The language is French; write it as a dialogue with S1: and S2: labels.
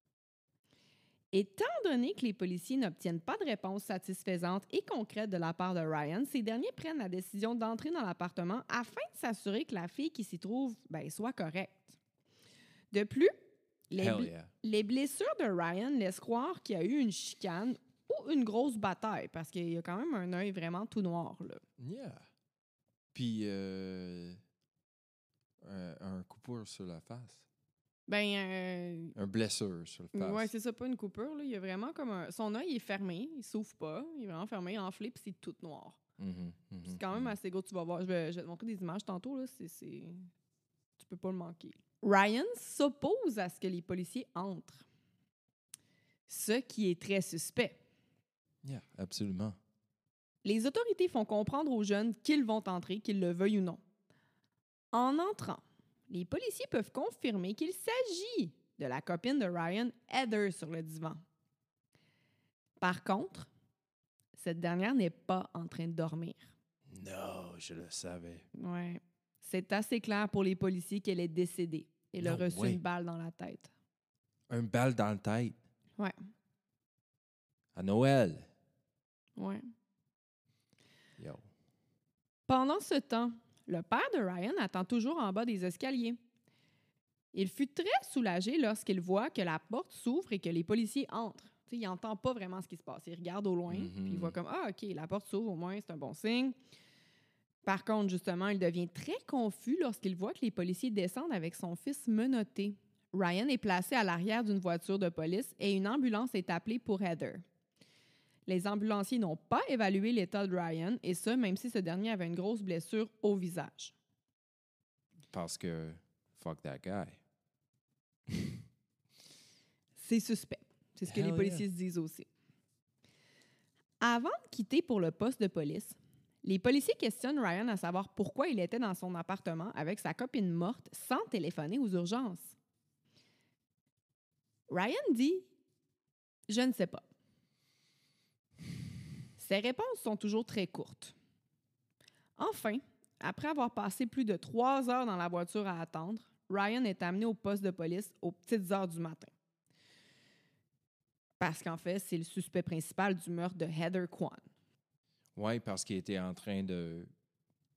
S1: Étant donné que les policiers n'obtiennent pas de réponse satisfaisante et concrète de la part de Ryan, ces derniers prennent la décision d'entrer dans l'appartement afin de s'assurer que la fille qui s'y trouve ben, soit correcte. De plus, les,
S2: Hell
S1: bl-
S2: yeah.
S1: les blessures de Ryan laissent croire qu'il y a eu une chicane une grosse bataille parce qu'il y a quand même un œil vraiment tout noir. Là.
S2: Yeah. Puis, euh, un, un coupure sur la face.
S1: Ben, euh,
S2: Un blessure sur la face.
S1: ouais, c'est ça, pas une coupure. Là. Il y a vraiment comme un... Son œil est fermé, il s'ouvre pas, il est vraiment fermé, enflé, puis c'est tout noir.
S2: Mhm, mhm,
S1: C'est quand même
S2: mhm.
S1: assez gros, tu vas voir. Je vais, je vais te montrer des images tantôt, là. C'est... Tu peux pas le manquer. Ryan s'oppose à ce que les policiers entrent. Ce qui est très suspect.
S2: Yeah, absolument.
S1: Les autorités font comprendre aux jeunes qu'ils vont entrer, qu'ils le veuillent ou non. En entrant, les policiers peuvent confirmer qu'il s'agit de la copine de Ryan, Heather, sur le divan. Par contre, cette dernière n'est pas en train de dormir.
S2: Non, je le savais.
S1: Ouais. C'est assez clair pour les policiers qu'elle est décédée. Elle a reçu une balle dans la tête.
S2: Un balle dans le tête?
S1: Ouais.
S2: À Noël?
S1: Ouais.
S2: Yo.
S1: Pendant ce temps, le père de Ryan attend toujours en bas des escaliers. Il fut très soulagé lorsqu'il voit que la porte s'ouvre et que les policiers entrent. Il n'entend pas vraiment ce qui se passe. Il regarde au loin,
S2: Mhm.
S1: puis il voit comme Ah, OK, la porte s'ouvre, au moins, c'est un bon signe. Par contre, justement, il devient très confus lorsqu'il voit que les policiers descendent avec son fils menotté. Ryan est placé à l'arrière d'une voiture de police et une ambulance est appelée pour Heather. Les ambulanciers n'ont pas évalué l'état de Ryan, et ce, même si ce dernier avait une grosse blessure au visage.
S2: Parce que fuck that guy.
S1: C'est suspect. C'est ce que les policiers se disent aussi. Avant de quitter pour le poste de police, les policiers questionnent Ryan à savoir pourquoi il était dans son appartement avec sa copine morte sans téléphoner aux urgences. Ryan dit Je ne sais pas. Ses réponses sont toujours très courtes. Enfin, après avoir passé plus de trois heures dans la voiture à attendre, Ryan est amené au poste de police aux petites heures du matin. Parce qu'en fait, c'est le suspect principal du meurtre de Heather Kwan.
S2: Oui, parce qu'il était en train de